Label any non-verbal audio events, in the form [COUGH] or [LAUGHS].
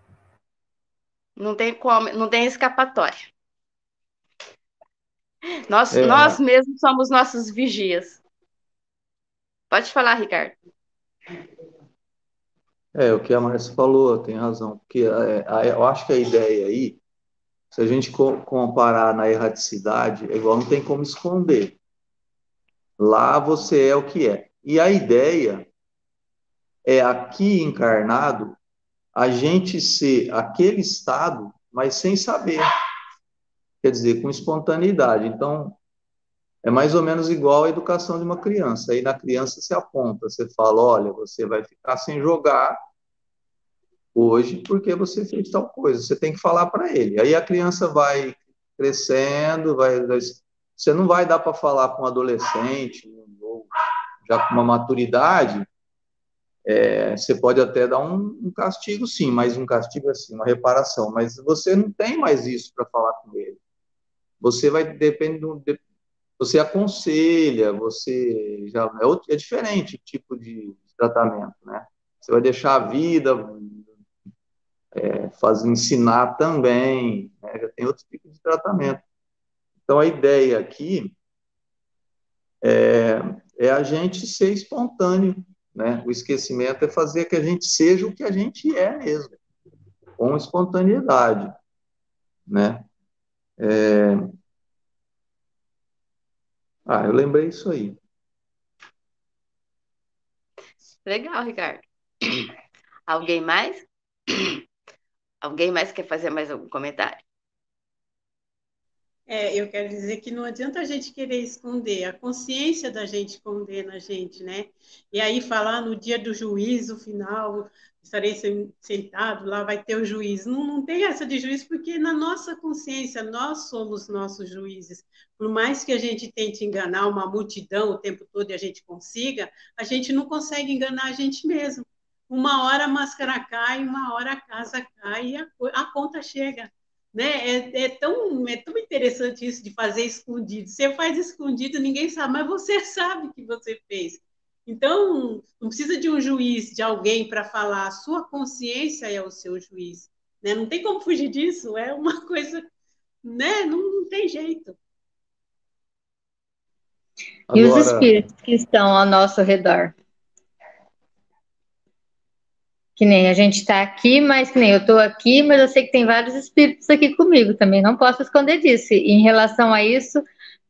Não tem como, não tem escapatória. Nós, é. nós mesmos somos nossos vigias. Pode falar, Ricardo. É, o que a Márcia falou, tem razão. Porque é, eu acho que a ideia aí, se a gente comparar na erraticidade, é igual não tem como esconder. Lá você é o que é. E a ideia é aqui encarnado a gente ser aquele estado, mas sem saber quer dizer, com espontaneidade. Então, é mais ou menos igual à educação de uma criança. Aí na criança você aponta, você fala, olha, você vai ficar sem jogar hoje porque você fez tal coisa. Você tem que falar para ele. Aí a criança vai crescendo, vai, você não vai dar para falar com um adolescente ou já com uma maturidade. É, você pode até dar um, um, castigo, sim, mas um castigo assim, uma reparação. Mas você não tem mais isso para falar com ele. Você vai depende do, de, você aconselha, você já é, outro, é diferente o tipo de tratamento, né? Você vai deixar a vida, é, ensinar também, né? já tem outros tipos de tratamento. Então a ideia aqui é, é a gente ser espontâneo, né? O esquecimento é fazer que a gente seja o que a gente é mesmo, com espontaneidade, né? É, Ah, eu lembrei isso aí. Legal, Ricardo. Alguém mais? Alguém mais quer fazer mais algum comentário? É, eu quero dizer que não adianta a gente querer esconder, a consciência da gente condena a gente, né? E aí falar no dia do juízo final, estarei sentado, lá vai ter o juiz. Não, não tem essa de juiz, porque na nossa consciência nós somos nossos juízes. Por mais que a gente tente enganar uma multidão o tempo todo e a gente consiga, a gente não consegue enganar a gente mesmo. Uma hora a máscara cai, uma hora a casa cai e a, a conta chega. Né? É, é, tão, é tão interessante isso de fazer escondido. Você faz escondido, ninguém sabe, mas você [LAUGHS] sabe que você fez. Então, não precisa de um juiz, de alguém para falar. A sua consciência é o seu juiz. Né? Não tem como fugir disso. É uma [LAUGHS] coisa, né? Não, não tem jeito. E os espíritos que estão ao nosso redor? Que nem a gente está aqui, mas que nem eu estou aqui, mas eu sei que tem vários espíritos aqui comigo também, não posso esconder disso. E em relação a isso,